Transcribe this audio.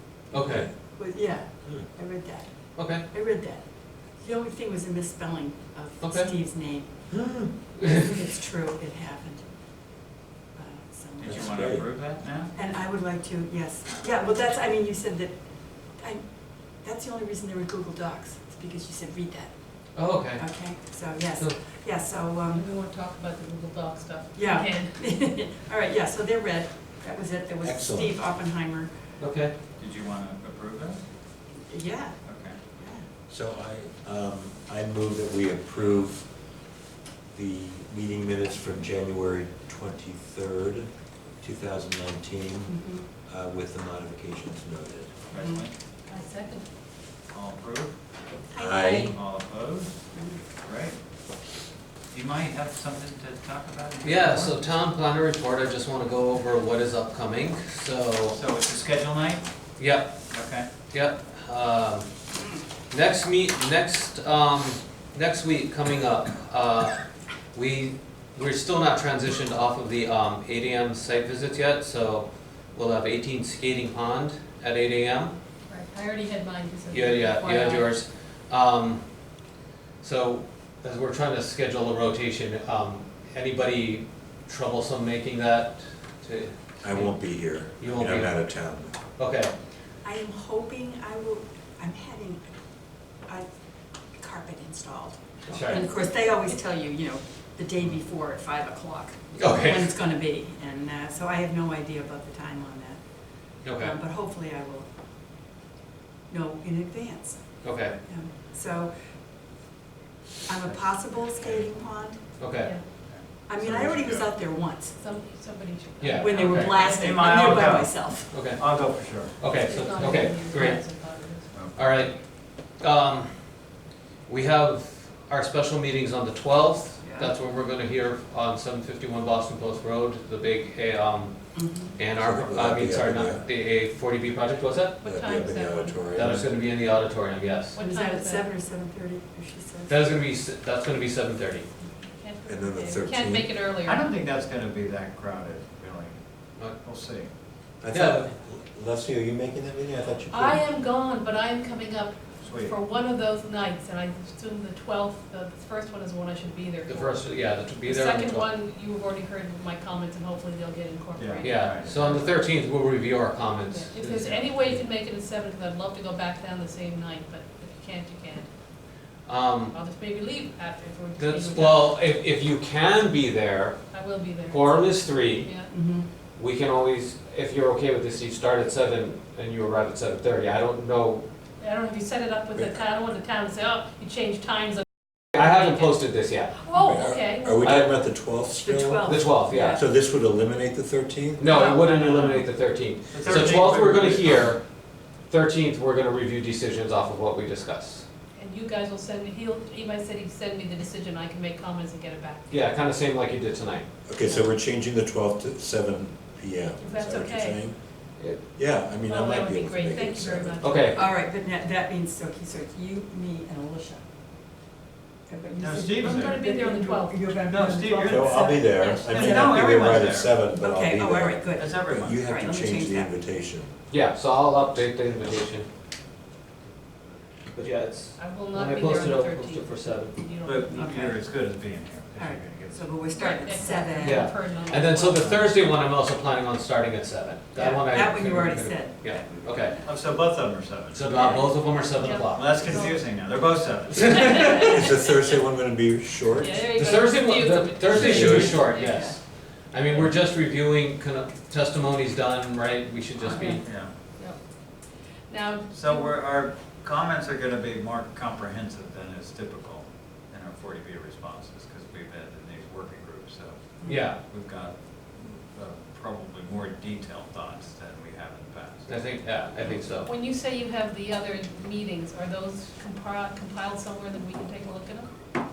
Okay, was, yeah, Hmm. I read that, okay. I read that. The only thing was a misspelling of Okay. Steve's name, Hmm. it's true, it happened. Uh, so- Did you That's want to great. approve that now? And I would like to, yes, yeah, well, that's, I mean, you said that, I, that's the only reason there were Google Docs, is because you said read that, Oh, okay. okay? So, yes, So- yeah, so, um, We won't talk about the Google Doc stuff. Yeah. Again. all right, yeah, so they're red, that was it, there was Excellent. Steve Oppenheimer, Okay, Did you want to approve that? yeah, Okay. yeah, So I, um, I move that we approve the meeting minutes from January twenty-third, two thousand nineteen, mhm, uh, with the modifications noted. Leslie, I second. Mm-hmm. all approved? Aye. All opposed? Great. You might have something to talk about? in your yeah, so report? town planner report, I just wanna go over what is upcoming, so, So it's a schedule night? yep, Okay. Yep, um, next meet, next, um, next week coming up, uh, we, we're still not transitioned off of the, um, eight AM site visits yet, so we'll have eighteen skating pond at eight AM. Right, I already had mine, just. as Yeah, yeah, you had FYI. yours. Um, so, as we're trying to schedule a rotation, um, anybody troublesome making that to, I won't be here. You won't be I'm here. out of town. okay, I am hoping I will, I'm having a carpet installed. And sorry, of course, they always tell you, you know, the day before at five o'clock, okay, when it's gonna be, and, uh, so I have no idea about the time on that. okay, Um, But hopefully I will know in advance. okay, Um, So I'm a possible skating pond. okay, Yeah, I mean, I already was out there once some, somebody should. go. Yeah. when they were Okay. blasting. Am I I'm there all by go? myself. okay, I'll go for sure. okay, It's so, not okay, in your great. plans, I thought it was. All right, um, we have our special meetings on the twelfth. Yeah. That's when we're gonna hear on seven fifty-one Boston Post Road, the big, eh, um, Mhm. and our, Will that I mean, be sorry, up in not the A forty B project, was that? That'd be What time up is in the that one? auditorium. That is gonna be in the auditorium, yes. What Is time that at is that? seven or seven thirty, or she says? That is gonna be, s- that's gonna be seven thirty. Can't And then the make it- Can't make it earlier. I don't think that's going to be that crowded, really. What? We'll see. I Yeah. thought, Leslie, are you making that meeting? I thought you could. I am gone, but I am coming up Sweet. for one of those nights, and I assume the twelfth, the first one is the one I should be there for. The first, yeah, that should be The there on the second twelfth. one, you have already heard my comments, and hopefully they'll get incorporated. Yeah, so on the thirteenth, we'll review our Yeah, comments. If there's any way you can make it at seven, because I'd love to go back down the same night, but if you can't, you can't. Um, I'll just maybe leave after if we're. that's, leaving. well, if, if you can be there, I will be there. quorum is three. Yeah, Mhm. We can always, if you're okay with this, you start at seven and you arrive at seven thirty. I don't know. I don't know if you set it up with the town, I don't want the town to say, oh, you changed times. on-" I haven't posted this yet. Oh, Are- okay. Are we talking about the twelfth still? The Oh. twelfth. The twelfth, yeah. So this would eliminate the thirteenth? No, it wouldn't eliminate the thirteenth. The So 13th twelfth, we're gonna would be- hear. Thirteenth, we're gonna review decisions off of what we discuss. And you guys will send me, he'll, Eli said he'd send me the decision, I can make comments and get it back. Yeah, kinda same like you did tonight. Okay, so we're changing the twelfth to seven P M. If that's okay. Yeah. Yeah, I mean, I Oh, that might would be be able to great. make it Thank you very seven. much. Okay, All right, but that, that means, so, okay, so it's you, me, and Alicia. But you No, said- Steve's I'm gonna be there on the twelfth. You're gonna be No, on the Steve, 12th? you're- So I'll be there, Yes, I no, may not be there everyone's right there. at seven, but I'll be Okay, there. oh, all right, good. That's But everyone. you Right, have let to me change change the that. invitation. yeah, so I'll update the invitation. But yeah, it's, I will when not I be there on posted, the I'll post it thirteenth. for seven. But Okay. you're as good as being here. 'cause All right. you're gonna get- So, but we're starting at seven. Yeah. And then, so the Thursday one, I'm also planning on starting at seven. That Yeah, one I. that one you already figured- said. Yeah, okay. Oh, so both of them are seven. So uh, both of them are seven Yeah. o'clock. Well, that's confusing now. They're both seven. Is the Thursday one gonna be short? Yeah, there you The go. Thursday, one- Confuse the them. Thursday should be short, Yeah. yes. I mean, we're just reviewing kind of testimonies done, right? We should just be, Yeah. Yep. Now. So we're, our comments are gonna be more comprehensive than is typical in our forty B responses, because we've been in these working groups, so yeah, we've got uh, probably more detailed thoughts than we have in the past. I think, yeah, I think so. When you say you have the other meetings, are those compri- compiled somewhere that we can take a look at them?